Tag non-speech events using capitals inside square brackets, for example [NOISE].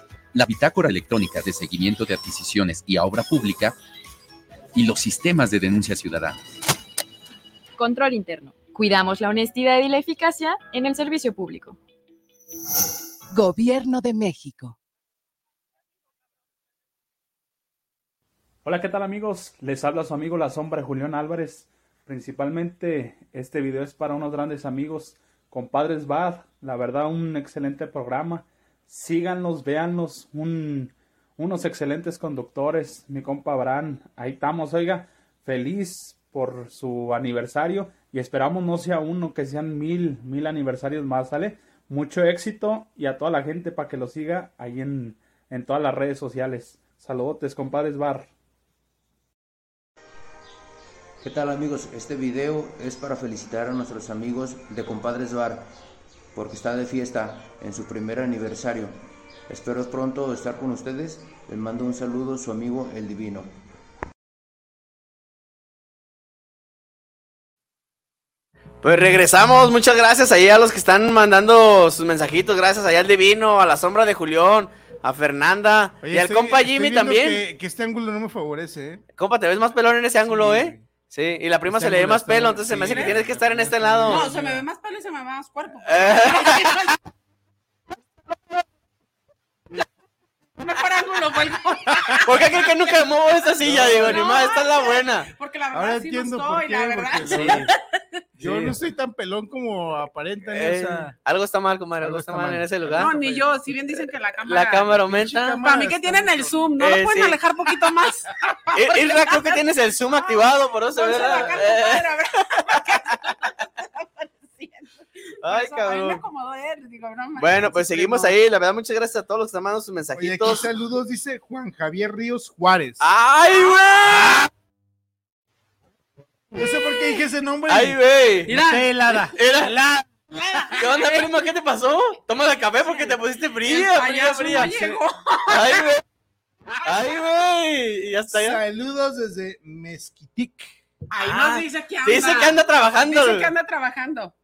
la bitácora electrónica de seguimiento de adquisiciones y a obra pública y los sistemas de denuncia ciudadana. control interno. Cuidamos la honestidad y la eficacia en el servicio público. Gobierno de México. Hola, ¿qué tal amigos? Les habla su amigo La Sombra Julián Álvarez. Principalmente este video es para unos grandes amigos, compadres Bad. La verdad, un excelente programa. Síganlos, véanlos, un- unos excelentes conductores. Mi compa Bran, ahí estamos, oiga, feliz por su aniversario y esperamos no sea uno, que sean mil, mil aniversarios más, ¿sale? Mucho éxito y a toda la gente para que lo siga ahí en, en todas las redes sociales. Saludotes, compadres Bar. ¿Qué tal amigos? Este video es para felicitar a nuestros amigos de Compadres Bar porque está de fiesta en su primer aniversario. Espero pronto estar con ustedes. Les mando un saludo su amigo El Divino. Pues regresamos, muchas gracias ahí a los que están mandando sus mensajitos, gracias allá al Divino, a la sombra de Julián, a Fernanda y al estoy- compa estoy Jimmy viendo también. Que, que este ángulo no me favorece, ¿eh? Compa, te ves más pelón en ese ángulo, ¿eh? Sí, y la prima Este se le ve ángulo más está pelo, muy- entonces se me sí. hace que tienes que estar en este lado. No, se me ve más pelo y se me ve más [LAUGHS] cuerpo. Mejor ángulo fue el ¿Por qué creo que nunca muevo esta silla, Diego? Ni más, esta es la buena. Porque la verdad Ahora sí entiendo no por estoy, qué. la verdad. porque Sí. Yo Sí. no soy tan pelón como aparentan Eh, esa. algo está mal, comadre, algo, está, mal en ese lugar. No, ni yo, si bien dicen que la cámara. La cámara aumenta. Para mí que tienen el zoom, ¿no Eh, lo pueden sí. alejar poquito [LAUGHS] más? Ir- Irra, Eh, creo que tienes el Zoom activado, por eso, ¿verdad? Eh, Ay, Por eso, a mí me cabrón. acomodó él, digo, no manches, este Bueno, pues primo. seguimos ahí. La verdad, muchas gracias a todos los que están mandando sus Y aquí mensajitos. Ah. saludos, dice Juan Javier Ríos Juárez. ¡Ay, Ah. güey! No sé por qué dije ese nombre. ¡Ay, güey! Está helada. Mira. Ah, ¿Qué onda, primo? ¿Qué te pasó? Toma la café porque te pusiste fría, fría, payaso fría. no llegó. ¡Ay, güey! ¡Ay, güey! Y ya está, ya. Saludos desde Mezquitic. Ahí Ah, nos dice que anda. dice que anda trabajando. Dice que anda trabajando.